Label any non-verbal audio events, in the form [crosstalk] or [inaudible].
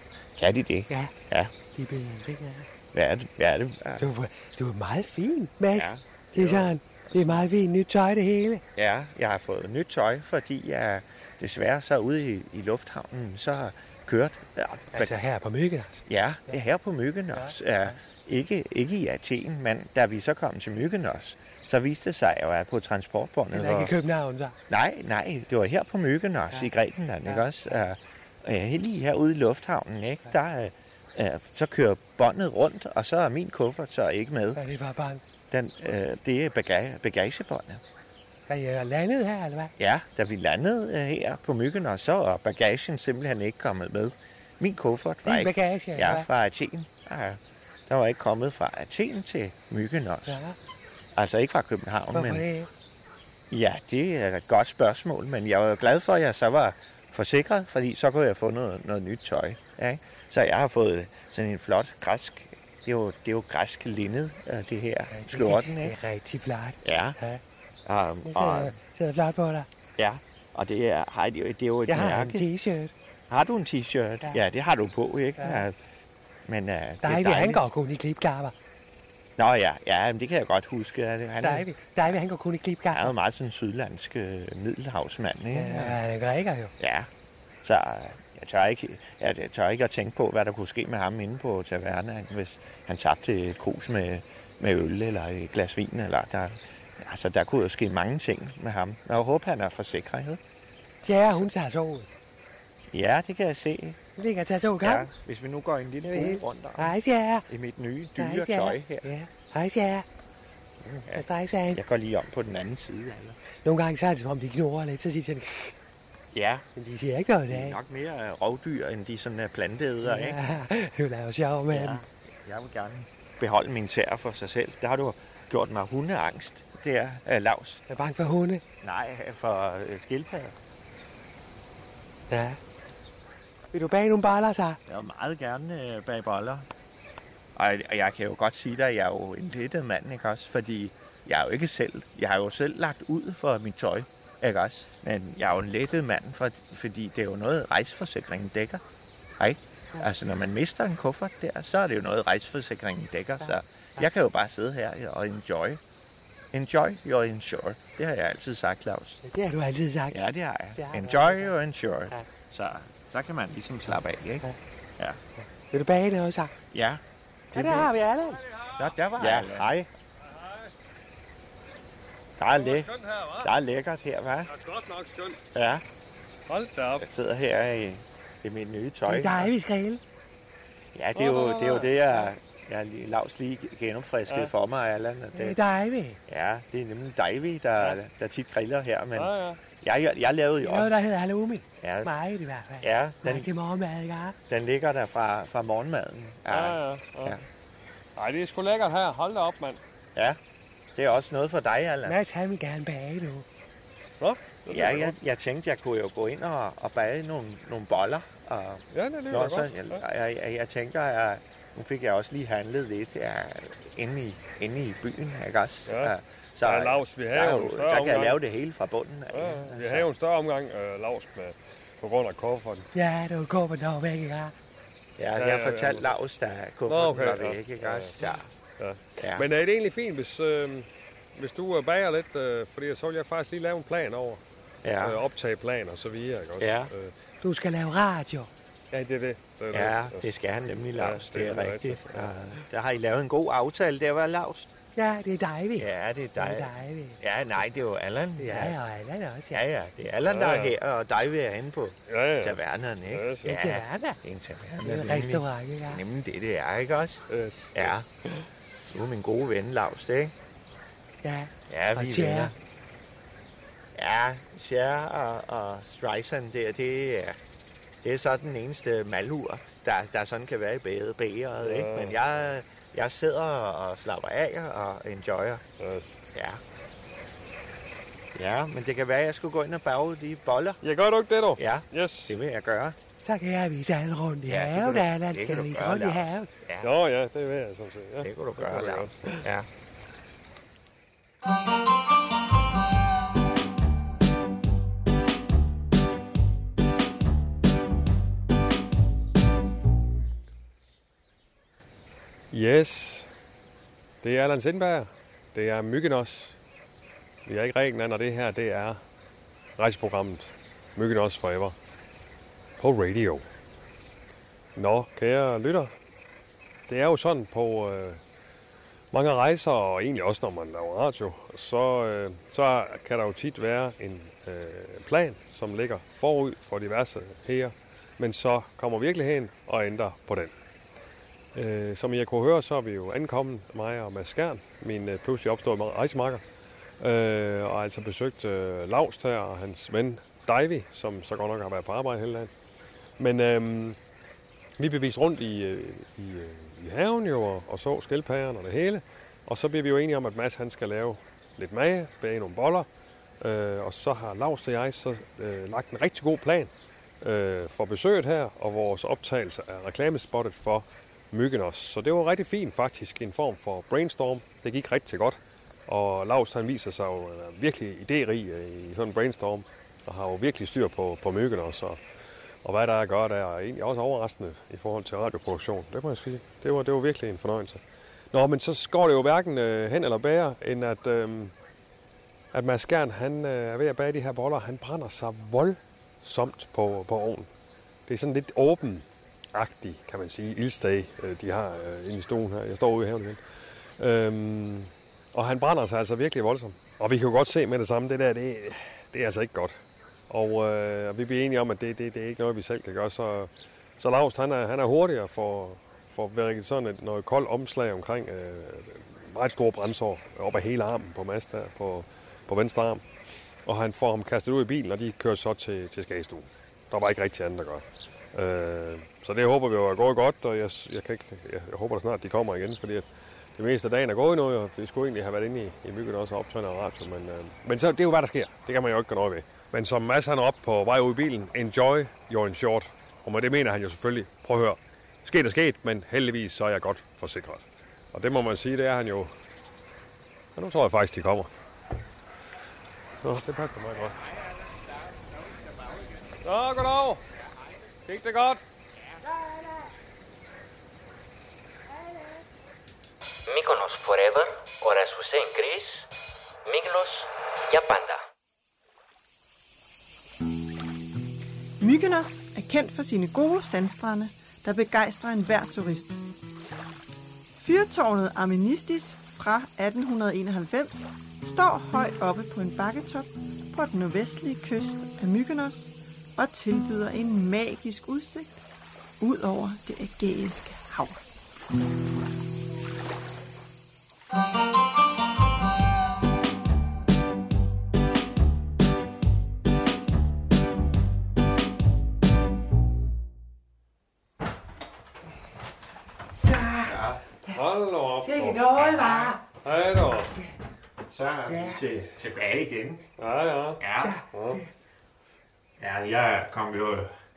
kan de det. Ja, Ja, de bider en finger af. hvad er det? Hvad er det? Ja. Du, du er meget fin, Mads. Ja, Ja, det er sådan. Det er meget fint. Nyt tøj, det hele. Ja, jeg har fået nyt tøj, fordi jeg, desværre så ude i, i lufthavnen, så har kørt... Ja, Altså her på Mygge. ja, her på Mykonos. Ja. Ikke, ikke i Athen, men da vi så kom til Mykonos, så viste det sig jo, at på transportbåndet... Eller ikke i København, så. Nej, nej, det var her på Mykonos ja. i Grækenland, ja. ikke også? Uh, lige herude i lufthavnen, ikke? Ja. Der, uh, så kører båndet rundt, og så er min kuffert så ikke med. Ja, det var bare... Den, uh, det er bagage, bagagebåndet. Er jeg landet her, eller hvad? Ja, da vi landede øh, her på Mykonos, så er bagagen simpelthen ikke kommet med. Min kuffert var Din ikke... bagage, eller Ja, hvad? fra Athen. Ja, der var ikke kommet fra Athen til Mykonos. Ja, Ja. Altså ikke fra København, hvorfor men... det ikke? Ja, det er et godt spørgsmål, men jeg var jo glad for, at jeg så var forsikret, fordi så kunne jeg få noget, noget nyt tøj. Ja, ikke? så jeg har fået sådan en flot græsk... Det er jo, det er jo græsk lindet, øh, det her skjorten, Det ikke? er rigtig flot. Ja, Ja, og, det og, sidder- sidder flot på dig. ja. Um, og det er, har de jo- det er jo et Jeg har en mærke. t-shirt. Har du en t-shirt? Ja. ja, det har du på, ikke? Ja. Men uh, det er Divey, han går kun i klipklapper. Nå ja, ja men det kan jeg godt huske. Han, han er, Divey, Divey, han går kun i er klipklapper. jo meget sådan en sydlandsk øh, middelhavsmand, ikke? Ja, han er græker jo. ja. Så øh, jeg tør, ikke, jeg, jeg tør ikke at tænke på, hvad der kunne ske med ham inde på tavernaen, hvis han tabte et krus med, med øl eller et glas vin. Eller der, altså, der kunne jo ske mange ting med ham. Jeg håber, han er forsikret. Ja, hun tager solen. Ja, det kan jeg se. Hun ligger og tager solen, Ja, kom. hvis vi nu går en lille hul rundt om Hej, Sjære. i mit nye Hej, dyre Sjære. tøj her. Ja, hej, Sjære. ja. Og streg, sagde han. Jeg går lige om på den anden side. Altså. Nogle gange så er det som om, de knurrer lidt, så siger de sådan, Ja, men de siger ikke noget i de er dag. nok mere øh, rovdyr, end de sådan er planteædere, ja. ikke? Ja, [laughs] hun er jo sjov med dem. Jeg vil gerne beholde min tær for sig selv. Der har du gjort mig hundeangst, det er øh, Lars. Jeg er bange for hunde. Nej, for øh, skildpadder. Ja. Vil du bage nogle baller, så? Jeg vil meget gerne øh, bag boller. Og, og jeg kan jo godt sige dig, at jeg er jo en lettet mand, ikke også? Fordi jeg er jo ikke selv... Jeg har jo selv lagt ud for mit tøj, ikke også? Men jeg er jo en lettet mand, for, fordi det er jo noget, rejseforsikringen dækker. Ikke? Altså, når man mister en kuffert der, så er det jo noget, rejseforsikringen dækker. Så jeg kan jo bare sidde her og enjoy. Enjoy your insure. Det har jeg altid sagt, Claus. Det har du altid sagt. Ja, det har Det har jeg. du Enjoy your insure. Ja. Så, så kan man ligesom slappe af, ikke? Vil du bage noget, så? Ja. Ja, der har vi alle. Nå, der var ja, hej. Der er, læ- Skønt her, hva'? der er lækkert her, hva'? Ja, godt nok skønt. Ja, Hold da op. jeg sidder her i, i mit nye tøj. Det er dig, vi skal Ja, det er jo det, er jo det jeg, jeg lige- Lars lige genopfriskede ja. for mig, Allan. og Det er Det, dig, vi. Det ja, det er nemlig Davy, der, der tit griller her, men Ja, ja. jeg, jeg, jeg lavede jo er noget, om. der hedder halloumi. Ja. Meget i hvert fald. Ja, Nej, den, det er morgenmad, ikke? hva'? den ligger der fra, fra morgenmaden. Ja, Ja, ja, Ja. ja. Ej, det er sgu lækkert her. Hold da op, mand. ja, det er også noget for dig, Allan. Mads, han vil gerne bage nu. Nå, det lyder Ja, jeg, godt. jeg tænkte, jeg kunne jo gå ind og, og bage nogle, nogle boller og Ja, det lyder Nå, så, godt. jeg, jeg, jeg, jeg tænker, at nu fik jeg også lige handlet lidt ja, inde, i, inde i byen, ikke også? Ja. så Ja, Lars, vi har der, er jo jo- en større der kan jeg omgang. lave det hele fra bunden af. Ja, ja. vi havde jo en større omgang, øh, Lars, med, på grund af kufferten. Ja, det var kåbet der var væk, ikke? hva'? Ja, ja, jeg ja, fortalte ja. Lars, der Nå, kufferten okay, var ja. væk, ikke Ja, også? Ja. Ja. Ja. Men er det egentlig fint, hvis, øh, hvis du øh, bager lidt, øh, fordi så vil jeg faktisk lige lave en plan over, Ja. øh, optage plan og så videre, ikke også? Ja. Øh, Du skal lave radio. ja, det er det. det, er ja, det. det skal han nemlig, Lars. Ja, det er det er rigtigt. Ja. Der har I lavet en god aftale, der var Lars. Ja, det er dig, vi. Ja, det er det er dig. dig, vi. Ja, nej, det er jo Allan. Ja, ja, og Allan også. Ja, ja, det er Allan, der er Ja, her, og dig vil jeg inde på Ja, ja. tavernerne, Ja, ikke? det er Ja, det er der. det er en Det er taverne, en nemlig. restaurant, ikke? hva'? Nemlig det, det er, ikke også? Øh, Ja. Du er min gode ven, Lars, ikke? Ja. Ja, Og vi er Cher. venner. Ja, Cher og, og Streisand der, det er, det er så den eneste malur, der, der sådan kan være i bæret, bæret ikke? Men jeg, jeg sidder og slapper af og enjoyer. øh. Ja. Ja, men det kan være, at jeg skulle gå ind og bage de boller. Jeg gør du ikke det, dog? Ja, Yes. det vil jeg gøre. Så kan jeg vise alle rundt i Ja, det kan haven, du- Allan. det kan Skal du vi gøre, rundt i Lars. haven? Nå ja, det vil jeg sådan set. Ja. Det kunne du gøre, kunne jeg Lars. Ja. Yes. Det er Allan Sindberg. Det er Mykonos. Vi er ikke Grækenland, og det her, det er rejseprogrammet. Myggen også forever. På radio. Nå, kære lytter. Det er jo sådan på øh, mange rejser, og egentlig også når man laver radio, så, øh, så kan der jo tit være en øh, plan, som ligger forud for diverse her. Men så kommer virkeligheden og ændrer på den. Øh, som I kunne høre, så er vi jo ankommet, mig og Mads Skjern, min øh, pludselig opståede rejsemarker, øh, og har altså besøgt øh, Lars her og hans ven Davy, som så godt nok har været på arbejde hele dagen. Men øh, vi blev vist rundt i, øh, i, øh, i haven jo, og, og så skildpadderne og det hele, og så bliver vi jo enige om, at Mads han skal lave lidt mage, bage nogle boller, øh, og så har Lars og jeg så øh, lagt en rigtig god plan øh, for besøget her, og vores optagelse af reklamespottet for myggen også. Så det var rigtig fint faktisk, en form for brainstorm. Det gik rigtig godt. Og Lars han viser sig jo øh, virkelig idérig øh, i sådan en brainstorm, og har jo virkelig styr på, på myggen også. Og, og hvad der er at gøre, der er egentlig også overraskende i forhold til radioproduktion. Det må jeg sige. Det var, det var virkelig en fornøjelse. Nå, men så går det jo hverken øh, hen eller bære, end at, øh, at Mads Skjern, han øh, er ved at bage de her boller, han brænder sig voldsomt på, på ovnen. Det er sådan lidt åben agtig kan man sige, ildstage, øh, de har øh, inde i stuen her. Jeg står ude i haven igen. Øhm, og han brænder sig altså virkelig voldsomt. Og vi kan jo godt se med det samme, det der, det, det er altså ikke godt. Og øh, og vi bliver enige om, at det, det, det er ikke noget, vi selv kan gøre. Så, så Lars, han er, han er hurtigere for, for virkelig sådan et, noget koldt omslag omkring øh, meget store brændsår op ad hele armen på Mads der, på, på venstre arm. Og han får ham kastet ud i bilen, og de kører så til, til skagestuen. Der var ikke rigtig andet at gøre. Øh, så det håber vi jo er gået godt, og jeg, jeg, kan ikke, jeg, jeg håber da snart, de kommer igen, fordi at det meste af dagen er gået nu, og vi skulle egentlig have været inde i, i myggen også og optræde noget radio, men, øh, men så, det er jo, hvad der sker. Det kan man jo ikke gøre noget ved. Men som Mads han er op på vej ud i bilen, enjoy your in short. Og med det mener han jo selvfølgelig, prøv at høre, sket er sket, men heldigvis så er jeg godt forsikret. Og det må man sige, det er han jo. Og nu tror jeg faktisk, de kommer. Nå, det passer meget godt. Nå, goddag. Gik det godt? Mykonos Forever, Oraz Hussein Chris, Miglos για πάντα. Mykonos er kendt for sine gode sandstrande, der begejstrer enhver turist. Fyrtårnet Arministis fra 1891 står højt oppe på en bakketop på den nordvestlige kyst af Mykonos og tilbyder en magisk udsigt ud over det ægæiske hav. Hold nu op. Det er ikke noget, var. Hej da. Så er vi til, tilbage igen. Ja, ja. Ja. Ja, jeg kom jo